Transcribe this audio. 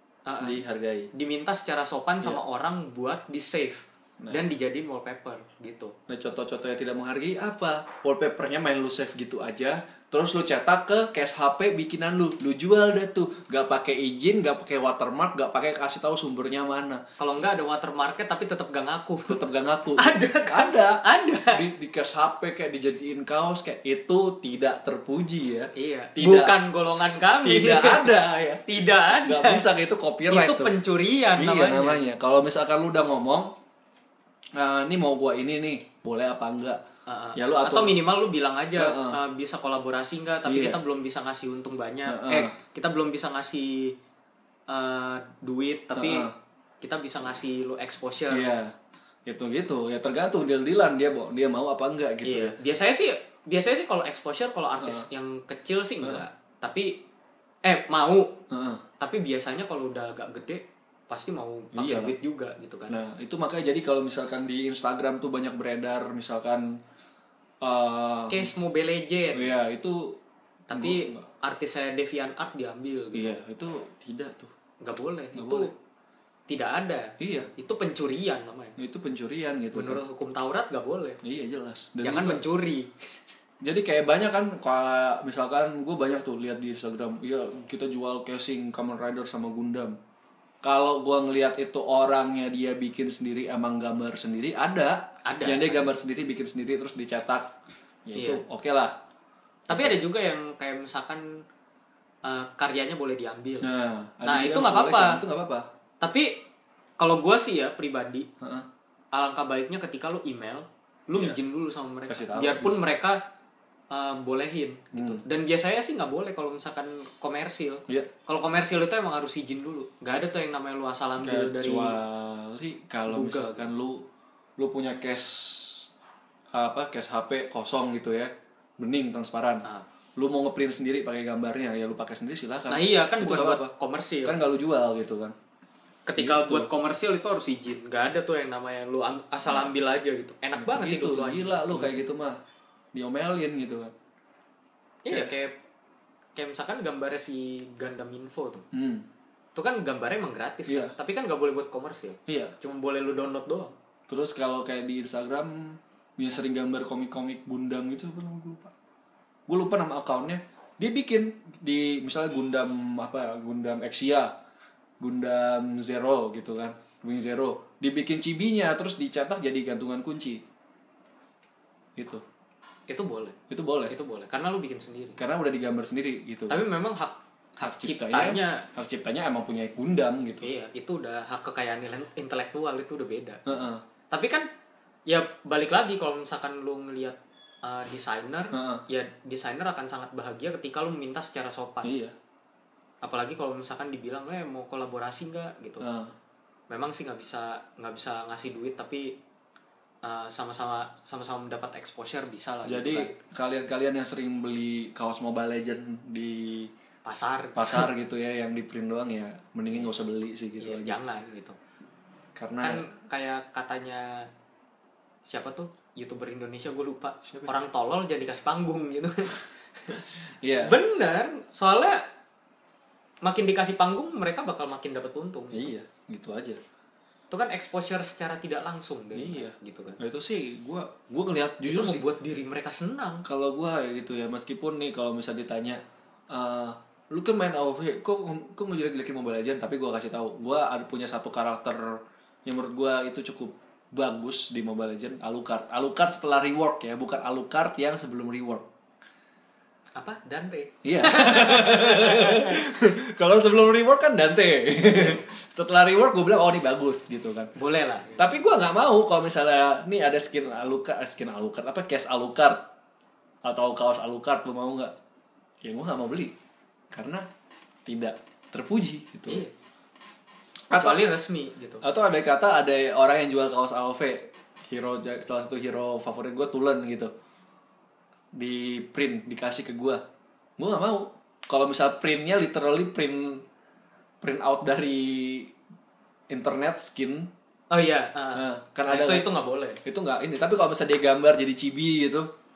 Ah, ah. dihargai diminta secara sopan sama Iya. orang buat di save dan dijadiin wallpaper gitu nah contoh-contoh yang tidak menghargai apa wallpapernya main lu save gitu aja terus lu cetak ke case HP bikinan lu lu jual dah tuh gak pakai izin gak pakai watermark gak pakai kasih tahu sumbernya mana kalau enggak ada watermarknya tapi tetap gak ngaku tetap gak ngaku Ada, kan? ada ada di, di case HP kayak dijadiin kaos kayak itu tidak terpuji ya iya Tidak. bukan golongan kami tidak ada ya tidak ada nggak bisa itu copyright itu tuh. pencurian Iya, namanya. namanya. Kalau misalkan lu udah ngomong, "Eh, ini mau gua ini nih, boleh apa enggak? Uh, uh. Ya lu atau atur. minimal lu bilang aja Uh, uh. uh, bisa kolaborasi nggak tapi Iya. kita belum bisa ngasih untung banyak Uh, uh. eh kita belum bisa ngasih uh, duit tapi Uh, uh. kita bisa ngasih lu exposure Iya. Gitu gitu. Ya tergantung deal-dealan dia mau dia mau apa enggak gitu Iya. ya. Biasanya sih biasanya sih kalau exposure kalau artis yang kecil sih enggak. Tapi eh mau, Heeh. tapi biasanya kalau udah agak gede pasti mau Iya pakai lah. duit juga gitu kan. Nah, itu makanya jadi kalau misalkan di Instagram tuh banyak beredar misalkan eh Case Mobile Legend, ya itu tapi artis saya Devian Art diambil gitu. iya, itu tidak tuh. Enggak boleh. Nggak itu boleh. tidak ada. Iya, Itu pencurian namanya. itu pencurian gitu. Menurut hukum Taurat nggak boleh. Iya, jelas. Dan Jangan juga- mencuri. Jadi kayak banyak kan kalau misalkan gue banyak tuh lihat di Instagram, ya kita jual casing Kamen Rider sama Gundam. Kalau gue ngelihat itu orangnya dia bikin sendiri emang gambar sendiri ada. Ada. Yang dia gambar sendiri bikin sendiri terus dicetak. Ya itu Iya. oke lah. Tapi ada juga yang kayak misalkan eh, karyanya boleh diambil. Nah, ada Nah, juga itu yang nggak boleh apa-apa. kan, Itu nggak apa-apa. Tapi kalau gua sih ya pribadi Heeh. alangkah baiknya ketika lu email lu izin dulu sama Ya. mereka Kasih tahu. Hmm. biarpun mereka uh, bolehin gitu dan biasanya sih nggak boleh kalau misalkan komersil Iya. kalau komersil itu emang harus izin dulu nggak ada tuh yang namanya lu asal ambil dari Kecuali kalau Google. misalkan lu lu punya case apa case HP kosong gitu ya, bening transparan. Ah. Lu mau ngeprint sendiri pakai gambarnya ya lu pakai sendiri silakan. nah iya kan Itu bukan nggak buat apa-apa. komersil kan nggak lu jual gitu kan ketika Gitu. buat komersil itu harus izin nggak ada tuh yang namanya lu am- asal ambil aja gitu enak banget Iya. Iya. gitu hidup lu aja. gila lu kayak gitu mah diomelin gitu kan iya kayak kayak misalkan gambarnya si Gundam Info tuh hmm itu kan gambarnya emang gratis Iya. kan tapi kan nggak boleh buat komersil iya cuma boleh lu download doang terus kalau kayak di Instagram dia sering gambar komik-komik Gundam gitu apa namanya gue lupa gue lupa nama akunnya dia bikin di misalnya Gundam apa ya, Gundam Exia Gundam Zero gitu kan Wing Zero dibikin cibinya terus dicetak jadi gantungan kunci gitu itu boleh itu boleh itu boleh karena lu bikin sendiri karena udah digambar sendiri gitu tapi memang hak hak iya. ciptanya hak ciptanya emang punya Gundam gitu iya itu udah hak kekayaan nilai- intelektual itu udah beda Heeh. tapi kan ya balik lagi kalau misalkan lu ngelihat uh, desainer Heeh. ya desainer akan sangat bahagia ketika lu minta secara sopan Iya. apalagi kalau misalkan dibilang eh mau kolaborasi nggak gitu Heeh. memang sih nggak bisa nggak bisa ngasih duit tapi uh, sama-sama sama-sama mendapat exposure bisa lah gitu Jadi kan. kalian-kalian yang sering beli kaos Mobile Legend di pasar pasar gitu ya yang di print doang ya mendingan gak usah beli sih gitu aja. Iya, Nah. jangan gitu Karena kan kayak katanya siapa tuh youtuber Indonesia gue lupa Siapa? orang tolol jadi kasih panggung gitu iya. bener soalnya makin dikasih panggung mereka bakal makin dapat untung Iya, gitu aja. itu kan exposure secara tidak langsung deh Iya. gitu kan Nah, itu sih gue gue ngeliat itu jujur sih membuat diri mereka senang kalau gue ya gitu ya meskipun nih kalau misal ditanya eh, lu kan main AOV kok kok ngejelek-jelekin Mobile Legends tapi gue kasih tahu gue ada punya satu karakter yang menurut gue itu cukup bagus di Mobile Legends Alucard Alucard setelah rework ya bukan Alucard yang sebelum rework apa Dante Iya. Kalau sebelum rework kan Dante. Setelah rework gue bilang oh ini bagus gitu kan. boleh lah Tapi gue nggak mau kalau misalnya nih ada skin Alucard, eh, skin Alucard apa case Alucard atau kaos Alucard lu mau nggak? Ya gue nggak mau beli karena tidak terpuji gitu. Iya. Atau- kecuali resmi gitu Atau ada kata ada orang yang jual kaos AOV hero ja- salah satu hero favorit gue Tulen gitu di print dikasih ke gue gue nggak mau kalau misal printnya literally print print out dari internet skin oh iya ah. Nah, kan ada itu nggak? itu nggak boleh itu nggak ini tapi kalau misalnya dia gambar jadi chibi gitu